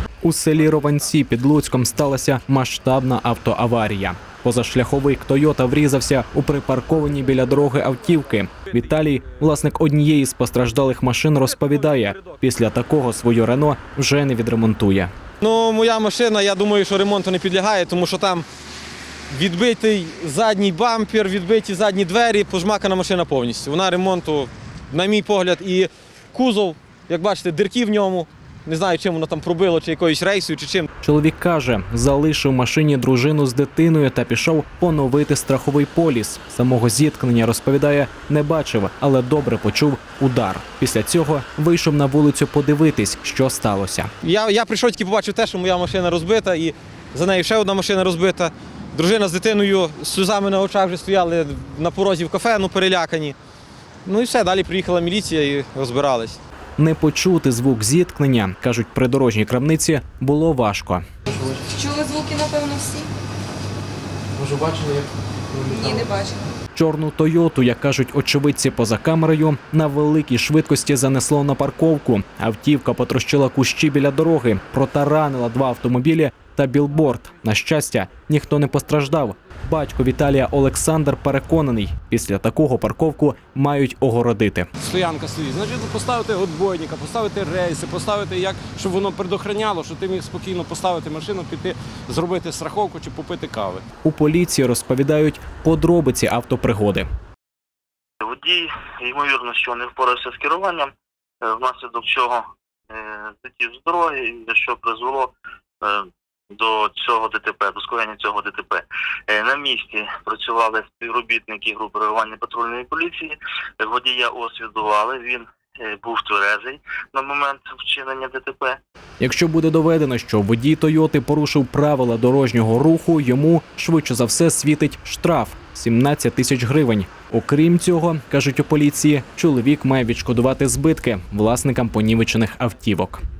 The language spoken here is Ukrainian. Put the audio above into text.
У селі Рованці під Луцьком сталася масштабна автоаварія. Позашляховик Тойота врізався у припарковані біля дороги автівки. Віталій, власник однієї з постраждалих машин, розповідає, після такого свою Рено вже не відремонтує. Ну, моя машина, я думаю, що ремонту не підлягає, тому що там відбитий задній бампер, відбиті задні двері, пожмакана машина повністю. Вона ремонту, на мій погляд, і кузов, як бачите, дирки в ньому. Не знаю, чим воно там пробило, чи якоюсь рейсою, чи чим. Чоловік каже, залишив машині дружину з дитиною та пішов поновити страховий поліс. Самого зіткнення розповідає, не бачив, але добре почув удар. Після цього вийшов на вулицю подивитись, що сталося. Я, я прийшов тільки побачив те, що моя машина розбита, і за нею ще одна машина розбита. Дружина з дитиною з сльозами на очах вже стояли на порозі в кафе, ну перелякані. Ну і все, далі приїхала міліція і розбирались. Не почути звук зіткнення, кажуть придорожній крамниці, було важко. Чули звуки, напевно, всі? Може, бачили, як Ні, не бачили. чорну Тойоту, як кажуть очевидці поза камерою, на великій швидкості занесло на парковку. Автівка потрощила кущі біля дороги, протаранила два автомобілі та білборд. На щастя, ніхто не постраждав. Батько Віталія Олександр переконаний, після такого парковку мають огородити. стоянка стоїть. Значить, поставити отбойника, поставити рейси, поставити як, щоб воно предохраняло, щоб ти міг спокійно поставити машину, піти, зробити страховку чи попити кави. У поліції розповідають подробиці автопригоди. Водій, ймовірно, що не впорався з керуванням, е, внаслідок чого е, злетів з дороги, що призвело е, до цього ДТП, до скоєння цього ДТП. Е, На місці працювали співробітники групи реагування патрульної поліції. Водія освідували, він е, був тверезий на момент вчинення ДТП. Якщо буде доведено, що водій Тойоти порушив правила дорожнього руху, йому швидше за все світить штраф 17 тисяч гривень. Окрім цього, кажуть у поліції, чоловік має відшкодувати збитки власникам понівечених автівок.